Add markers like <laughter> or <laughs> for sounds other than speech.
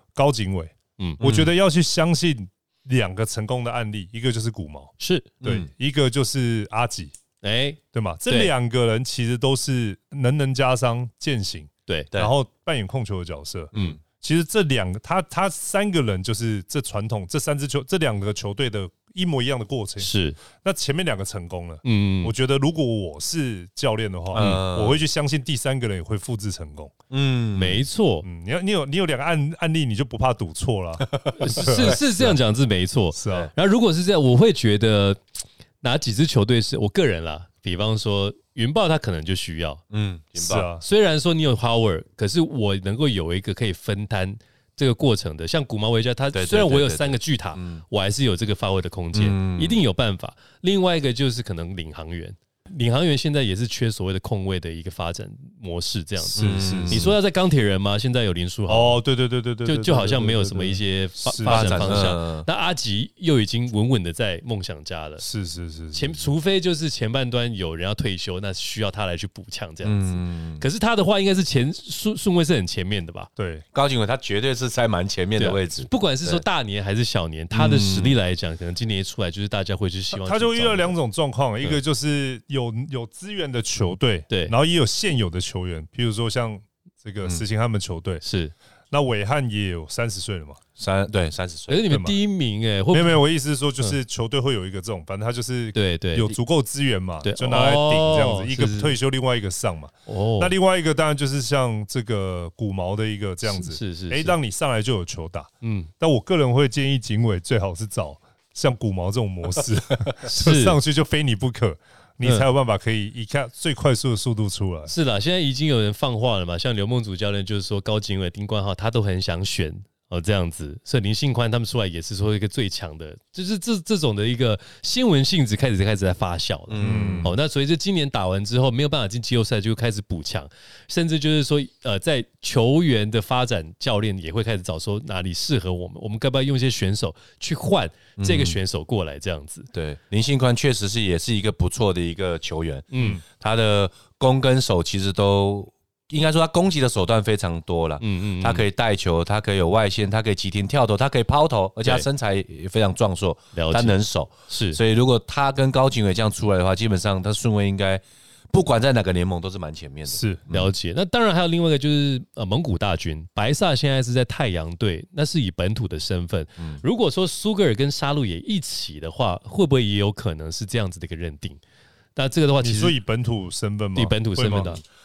高警委，嗯我觉得要去相信两个成功的案例，一个就是古毛，是，对，嗯一个就是阿吉，哎，对吗？这对两个人其实都是能人加商践行，对，对然后扮演控球的角色。嗯，其实这两个他他三个人就是这传统这三支球这两个球队的一模一样的过程。是，那前面两个成功了。嗯我，觉得如果我是教练的话，嗯我会去相信第三个人也会复制成功。嗯，没错，嗯，你要你有你有两个案案例，你就不怕赌错 <laughs> 了。是是这样讲是没错。是啊，然后如果是这样，我会觉得哪几支球队是我个人啦，比方说云豹，他可能就需要。嗯，是啊，啊，虽然说你有 Howard，可是我能够有一个可以分摊这个过程的，像古毛维加，他对对虽然我有对对三个巨塔嗯，我还是有这个发挥的空间，嗯一定有办法。另外一个就是可能领航员，领航员现在也是缺所谓的空位的一个发展模式这样子。嗯是你说要在钢铁人吗？现在有林书豪，哦，对对对对对，就对就好像没有什么一。对对些对对发是发展方向。嗯那阿吉又已经稳稳的在梦想家了。是是是，是前除非就是前半端有人要退休，那需要他来去补强这样子。嗯，可是他的话应该是前顺顺位是很前面的吧？对高景伟他绝对是在蛮前面对的啊位置，不管是说对大年还是小年，他的实力来讲，可能今年一出来就是大家会去希望嗯他就遇到两种，种状况，一个就是有有资源的球队，对嗯然后也有现有的球员，譬如说像这个石青他们球队，是，那伟汉也有三十岁了嘛，三对三十岁可，是你们对嘛第一名哎、会不会没有没有，我意思是说，就是球队会有一个这种，反正他就是对对有足够资源嘛，对就拿来顶这样哦子，一个是是退休，另外一个上嘛。哦，那另外一个当然就是像这个古毛的一个这这样子，是是哎，是让你上来就有球打。嗯但我个人会建议警委最好是找像古毛这种模式，就是哎上去就非你不可，你嗯才有办法可以一看最快速的速度出来。是啦，现在已经有人放话了嘛，像刘梦祖教练就是说高景伟、丁冠浩他都很想选哦这样子，所以林信宽他们出来也是说一个最强的，就是这这种的一个新闻性质开始开始在发酵了。嗯，哦，那所以就今年打完之后没有办法进季后赛，就开始补强，甚至就是说，呃，在球员的发展，教练也会开始找说哪里适合我们，我们该不该用一些选手去换这个嗯选手过来这样子？对，林信宽确实是也是一个不错的一个球员，嗯他的攻跟守其实都应该说他攻击的手段非常多了，嗯嗯，他可以带球，他可以有外线，他可以急停跳投，他可以抛投，而且他对身材也非常壮硕，了他解能守，是所以如果他跟高景伟这样出来的话，基本上他顺位应该不管在哪个联盟都是蛮前面的。是，了解。那当然还有另外一个就是呃蒙古大军，白萨现在是在太阳队，那是以本土的身份。如果说苏格尔跟沙路也一起的话，会不会也有可能是这样子的一个认定？那这个的话，其你实说以本土身份吗？以本土身份会的吗，